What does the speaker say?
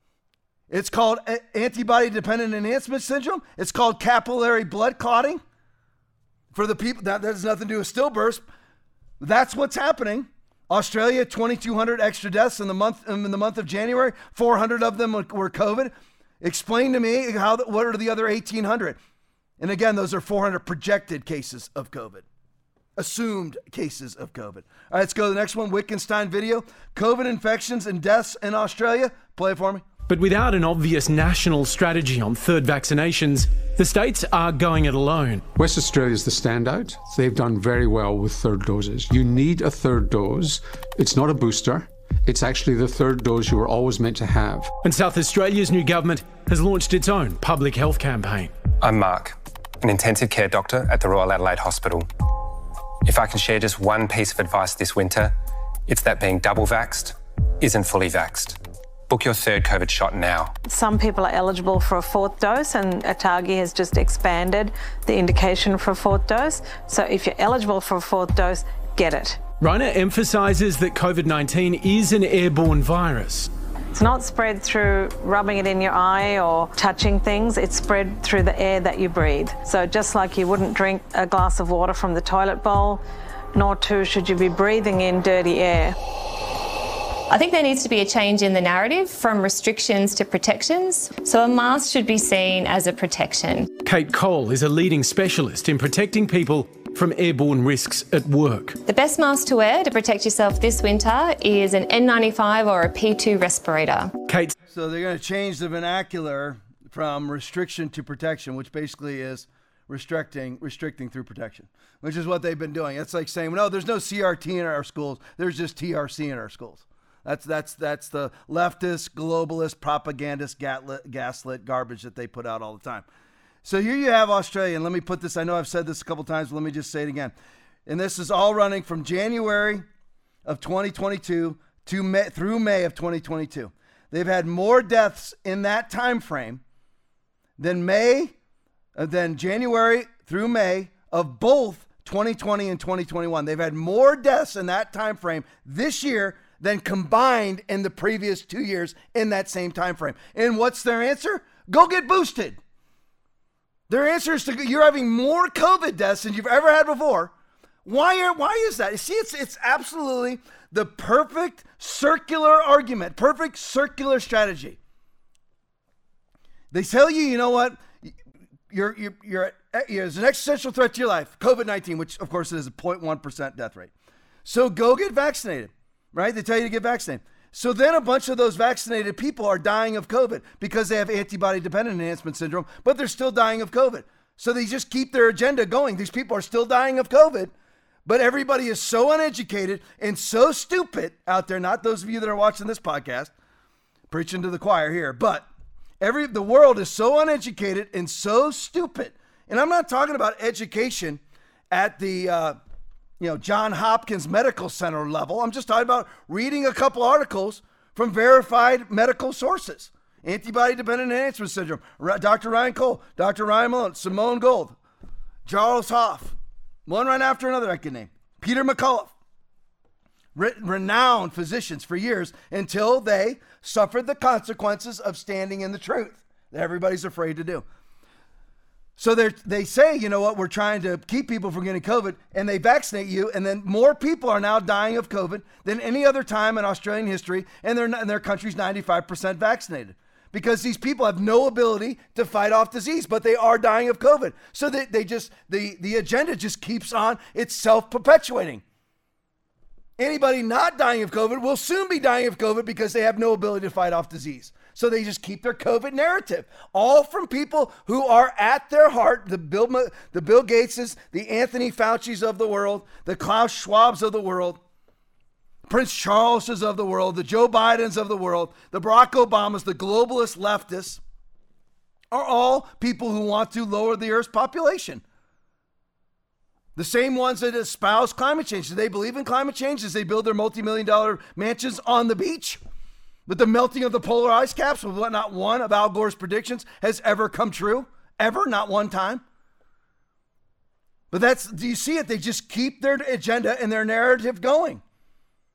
It's called eh, antibody dependent enhancement syndrome. It's called capillary blood clotting. For the people, that, that has nothing to do with stillbirths. That's what's happening. Australia, 2,200 extra deaths in the month in the month of January. 400 of them were COVID. Explain to me how what are the other 1,800? And again, those are 400 projected cases of COVID, assumed cases of COVID. All right, let's go to the next one. Wittgenstein video: COVID infections and deaths in Australia. Play it for me. But without an obvious national strategy on third vaccinations, the states are going it alone. West Australia is the standout. They've done very well with third doses. You need a third dose. It's not a booster. It's actually the third dose you were always meant to have. And South Australia's new government has launched its own public health campaign. I'm Mark, an intensive care doctor at the Royal Adelaide Hospital. If I can share just one piece of advice this winter, it's that being double vaxxed isn't fully vaxxed. Book your third COVID shot now. Some people are eligible for a fourth dose, and ATAGI has just expanded the indication for a fourth dose. So if you're eligible for a fourth dose, get it. Raina emphasises that COVID 19 is an airborne virus. It's not spread through rubbing it in your eye or touching things, it's spread through the air that you breathe. So, just like you wouldn't drink a glass of water from the toilet bowl, nor too should you be breathing in dirty air. I think there needs to be a change in the narrative from restrictions to protections. So a mask should be seen as a protection. Kate Cole is a leading specialist in protecting people from airborne risks at work. The best mask to wear to protect yourself this winter is an N95 or a P2 respirator. Kate. So they're going to change the vernacular from restriction to protection, which basically is restricting restricting through protection, which is what they've been doing. It's like saying, no, there's no CRT in our schools. There's just TRC in our schools. That's that's that's the leftist, globalist, propagandist, gaslit, gaslit garbage that they put out all the time. So here you have Australia, and let me put this. I know I've said this a couple times, but let me just say it again. And this is all running from January of 2022 to May, through May of 2022. They've had more deaths in that time frame than May, uh, than January through May of both 2020 and 2021. They've had more deaths in that time frame this year than combined in the previous two years in that same time frame. And what's their answer? Go get boosted. Their answer is to you're having more COVID deaths than you've ever had before. Why are why is that? You see, it's it's absolutely the perfect circular argument, perfect circular strategy. They tell you, you know what, you're you're you're eh, there's an existential threat to your life, COVID nineteen, which of course is a 0.1 percent death rate. So go get vaccinated right? They tell you to get vaccinated. So then a bunch of those vaccinated people are dying of COVID because they have antibody dependent enhancement syndrome, but they're still dying of COVID. So they just keep their agenda going. These people are still dying of COVID, but everybody is so uneducated and so stupid out there. Not those of you that are watching this podcast, preaching to the choir here, but every the world is so uneducated and so stupid. And I'm not talking about education at the uh, you know, John Hopkins Medical Center level. I'm just talking about reading a couple articles from verified medical sources. Antibody dependent enhancement syndrome. Dr. Ryan Cole, Dr. Ryan Malone, Simone Gold, Charles Hoffe, one right after another I can name. Peter McCullough. Re- renowned physicians for years until they suffered the consequences of standing in the truth that everybody's afraid to do. So they they say, you know what, we're trying to keep people from getting COVID, and they vaccinate you, and then more people are now dying of COVID than any other time in Australian history, and, and their country's 95% vaccinated because these people have no ability to fight off disease, but they are dying of COVID. So they, they just the the agenda just keeps on, it's self-perpetuating. Anybody not dying of COVID will soon be dying of COVID because they have no ability to fight off disease. So they just keep their COVID narrative, all from people who are at their heart the Bill, the Bill Gateses, the Anthony Fauci's of the world, the Klaus Schwabs of the world, Prince Charleses of the world, the Joe Bidens of the world, the Barack Obamas, the globalist leftists, are all people who want to lower the Earth's population. The same ones that espouse climate change. Do they believe in climate change as they build their multi million dollar mansions on the beach? With the melting of the polar ice caps, with what not one of Al Gore's predictions has ever come true, ever, not one time. But that's, do you see it? They just keep their agenda and their narrative going.